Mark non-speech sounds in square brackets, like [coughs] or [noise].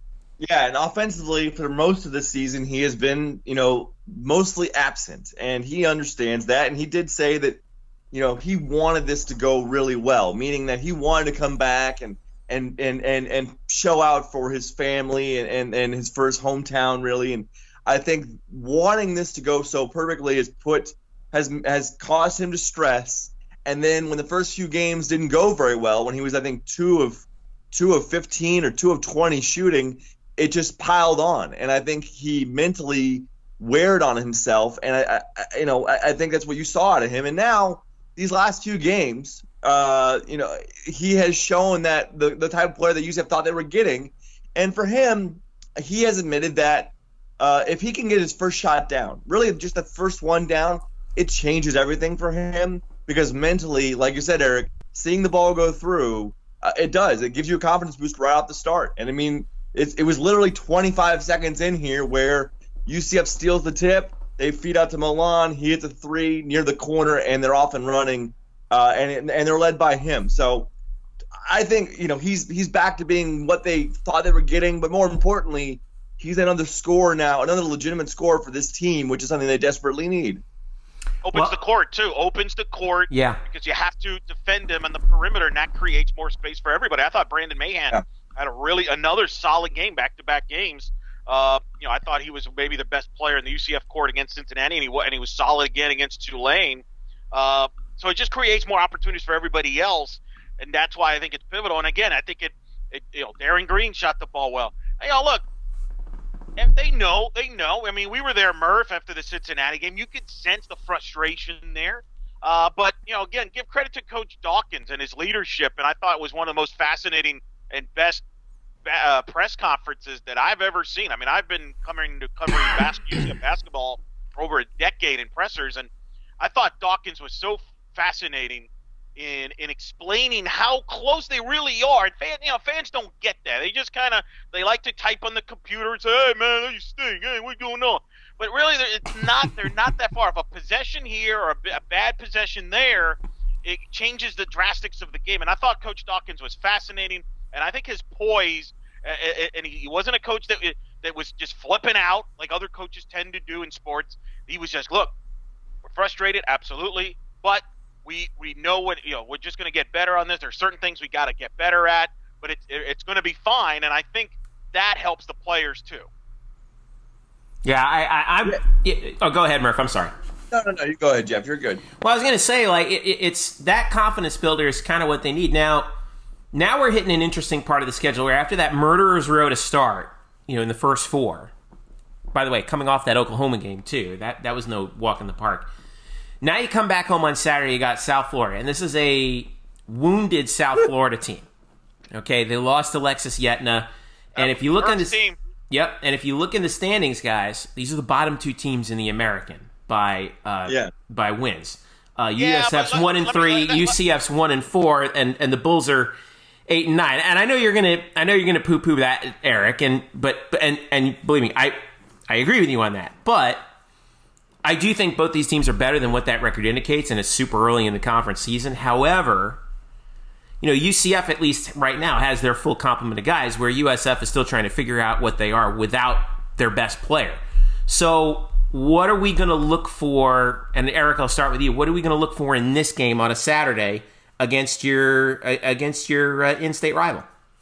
Yeah, and offensively, for most of the season, he has been, you know, mostly absent, and he understands that. And he did say that, you know, he wanted this to go really well, meaning that he wanted to come back and and and and and show out for his family and and, and his first hometown, really. And I think wanting this to go so perfectly has put has has caused him to stress. And then when the first few games didn't go very well, when he was I think two of two of 15 or two of 20 shooting, it just piled on, and I think he mentally weared on himself, and I, I you know, I, I, think that's what you saw out of him. And now these last few games, uh, you know, he has shown that the the type of player that UCF thought they were getting, and for him, he has admitted that uh, if he can get his first shot down, really just the first one down, it changes everything for him because mentally, like you said, Eric, seeing the ball go through, uh, it does. It gives you a confidence boost right off the start, and I mean it, it was literally 25 seconds in here where UCF steals the tip. They feed out to Milon. He hits a three near the corner, and they're off and running, uh, and and they're led by him. So I think you know he's he's back to being what they thought they were getting, but more importantly, he's another score now, another legitimate score for this team, which is something they desperately need. Opens well, the court too. Opens the court. Yeah. Because you have to defend him on the perimeter, and that creates more space for everybody. I thought Brandon Mahan yeah had a really another solid game, back to back games. Uh, you know, I thought he was maybe the best player in the UCF court against Cincinnati, and he, and he was solid again against Tulane. Uh, so it just creates more opportunities for everybody else, and that's why I think it's pivotal. And again, I think it, it you know, Darin Green shot the ball well. Hey, you look, and they know, they know. I mean, we were there, Murph, after the Cincinnati game. You could sense the frustration there. Uh, but you know, again, give credit to Coach Dawkins and his leadership, and I thought it was one of the most fascinating and best uh, press conferences that I've ever seen. I mean, I've been coming to covering [coughs] basketball, basketball for over a decade in pressers, and I thought Dawkins was so fascinating in in explaining how close they really are. And fan, you know, fans don't get that. They just kind of they like to type on the computer and say, "Hey, man, you stink. Hey, what going on?" But really, it's not. They're not that far. If a possession here or a, a bad possession there, it changes the drastics of the game. And I thought Coach Dawkins was fascinating and I think his poise, and he wasn't a coach that that was just flipping out like other coaches tend to do in sports. He was just, look, we're frustrated, absolutely, but we we know what you know. We're just going to get better on this. There's certain things we got to get better at, but it's it's going to be fine. And I think that helps the players too. Yeah, I, I, am yeah. Oh, go ahead, Murph. I'm sorry. No, no, no. You go ahead, Jeff. You're good. Well, I was going to say, like, it, it's that confidence builder is kind of what they need now now we're hitting an interesting part of the schedule where after that murderer's row to start, you know, in the first four. By the way, coming off that Oklahoma game too, that that was no walk in the park. Now you come back home on Saturday, you got South Florida, and this is a wounded South [laughs] Florida team. Okay, they lost to Alexis Yetna, and if you look on this team, yep, and if you look in the standings, guys, these are the bottom two teams in the American by uh, yeah. by wins. Uh, USF's yeah, one and three, me, UCF's one and four, and and the Bulls are eight and nine. And I know you're gonna I know you're gonna poo poo that, Eric, and but and and believe me, I I agree with you on that. But I do think both these teams are better than what that record indicates, and it's super early in the conference season. However, you know, UCF at least right now has their full complement of guys, where USF is still trying to figure out what they are without their best player. So, what are we going to look for? And Eric, I'll start with you. What are we going to look for in this game on a Saturday against your against your uh, in-state rival?